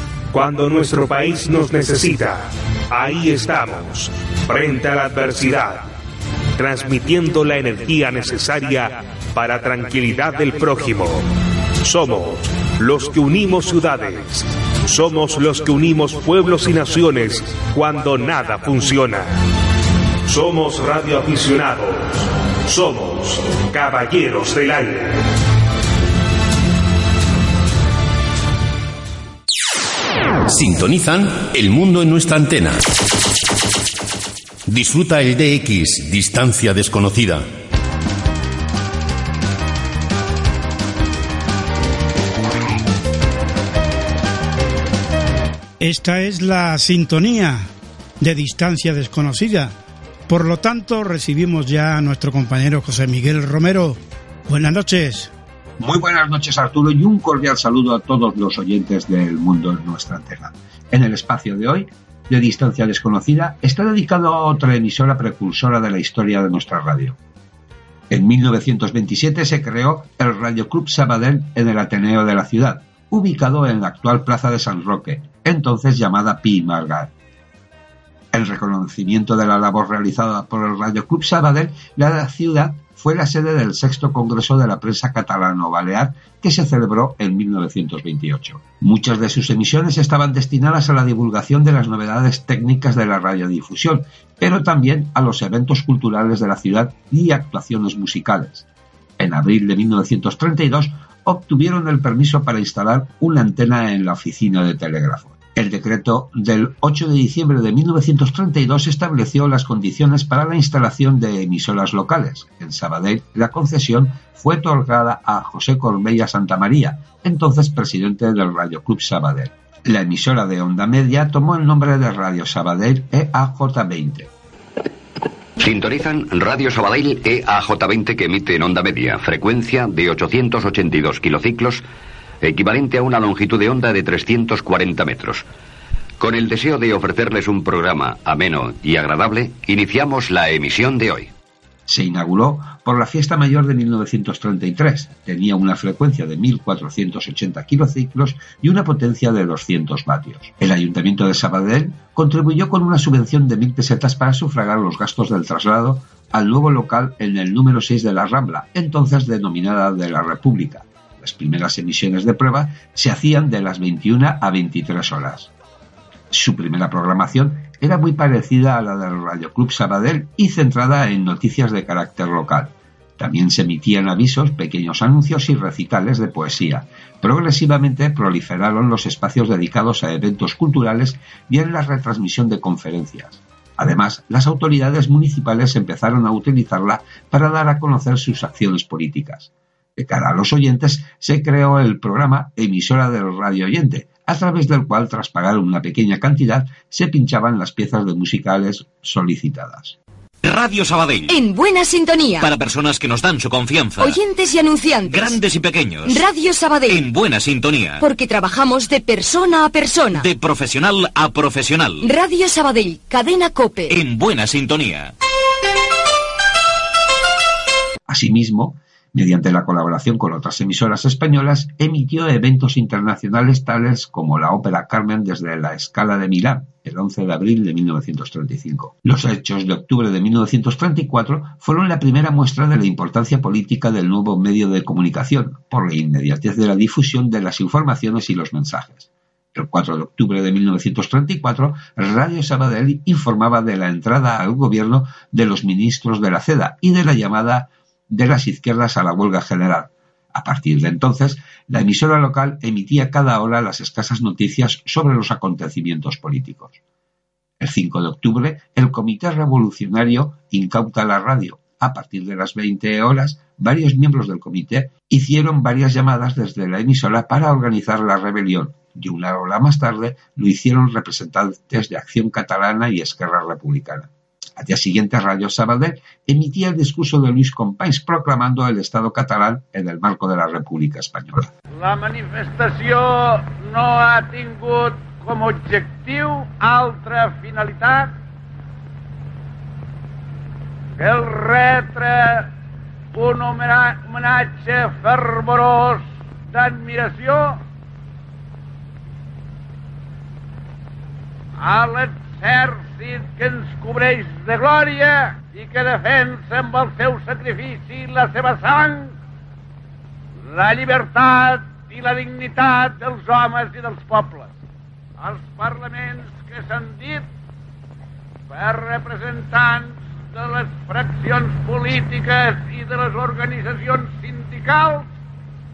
Cuando nuestro país nos necesita, ahí estamos, frente a la adversidad transmitiendo la energía necesaria para tranquilidad del prójimo. Somos los que unimos ciudades. Somos los que unimos pueblos y naciones cuando nada funciona. Somos radioaficionados. Somos caballeros del aire. Sintonizan El Mundo en nuestra antena. Disfruta el DX, Distancia Desconocida. Esta es la sintonía de Distancia Desconocida. Por lo tanto, recibimos ya a nuestro compañero José Miguel Romero. Buenas noches. Muy buenas noches Arturo y un cordial saludo a todos los oyentes del mundo en nuestra antena. En el espacio de hoy, de Distancia Desconocida, está dedicado a otra emisora precursora de la historia de nuestra radio. En 1927 se creó el Radio Club Sabadell en el Ateneo de la ciudad, ubicado en la actual Plaza de San Roque, entonces llamada Pi Margar. En reconocimiento de la labor realizada por el Radio Club Sabadell, la ciudad fue la sede del sexto Congreso de la Prensa Catalano-Balear que se celebró en 1928. Muchas de sus emisiones estaban destinadas a la divulgación de las novedades técnicas de la radiodifusión, pero también a los eventos culturales de la ciudad y actuaciones musicales. En abril de 1932 obtuvieron el permiso para instalar una antena en la oficina de telégrafo. El decreto del 8 de diciembre de 1932 estableció las condiciones para la instalación de emisoras locales. En Sabadell, la concesión fue otorgada a José Corbella Santamaría, entonces presidente del Radio Club Sabadell. La emisora de onda media tomó el nombre de Radio Sabadell EAJ20. Sintonizan Radio Sabadell EAJ20 que emite en onda media, frecuencia de 882 kilociclos, equivalente a una longitud de onda de 340 metros. Con el deseo de ofrecerles un programa ameno y agradable, iniciamos la emisión de hoy. Se inauguró por la fiesta mayor de 1933. Tenía una frecuencia de 1.480 kilociclos y una potencia de 200 vatios. El Ayuntamiento de Sabadell contribuyó con una subvención de 1.000 pesetas para sufragar los gastos del traslado al nuevo local en el número 6 de la Rambla, entonces denominada de la República. Las primeras emisiones de prueba se hacían de las 21 a 23 horas. Su primera programación era muy parecida a la del Radio Club Sabadell y centrada en noticias de carácter local. También se emitían avisos, pequeños anuncios y recitales de poesía. Progresivamente proliferaron los espacios dedicados a eventos culturales y en la retransmisión de conferencias. Además, las autoridades municipales empezaron a utilizarla para dar a conocer sus acciones políticas. De cara a los oyentes, se creó el programa Emisora del Radio Oyente, a través del cual, tras pagar una pequeña cantidad, se pinchaban las piezas de musicales solicitadas. Radio Sabadell. En buena sintonía. Para personas que nos dan su confianza. Oyentes y anunciantes. Grandes y pequeños. Radio Sabadell. En buena sintonía. Porque trabajamos de persona a persona. De profesional a profesional. Radio Sabadell, cadena Cope. En buena sintonía. Asimismo, mediante la colaboración con otras emisoras españolas, emitió eventos internacionales tales como la Ópera Carmen desde la Escala de Milán, el 11 de abril de 1935. Los hechos de octubre de 1934 fueron la primera muestra de la importancia política del nuevo medio de comunicación, por la inmediatez de la difusión de las informaciones y los mensajes. El 4 de octubre de 1934, Radio Sabadell informaba de la entrada al gobierno de los ministros de la CEDA y de la llamada de las izquierdas a la huelga general. A partir de entonces, la emisora local emitía cada hora las escasas noticias sobre los acontecimientos políticos. El 5 de octubre, el Comité Revolucionario incauta la radio. A partir de las 20 horas, varios miembros del comité hicieron varias llamadas desde la emisora para organizar la rebelión, y una hora más tarde lo hicieron representantes de Acción Catalana y Esquerra Republicana. Al día siguiente, Radio Sabadell emitía el discurso de Luis Companys proclamando el Estado catalán en el marco de la República Espanyola. La manifestació no ha tingut com a objectiu altra finalitat que el retre un homenatge fervorós d'admiració a l'exèrcit que ens cobreix de glòria i que defensa amb el seu sacrifici i la seva sang la llibertat i la dignitat dels homes i dels pobles. Els parlaments que s'han dit per representants de les fraccions polítiques i de les organitzacions sindicals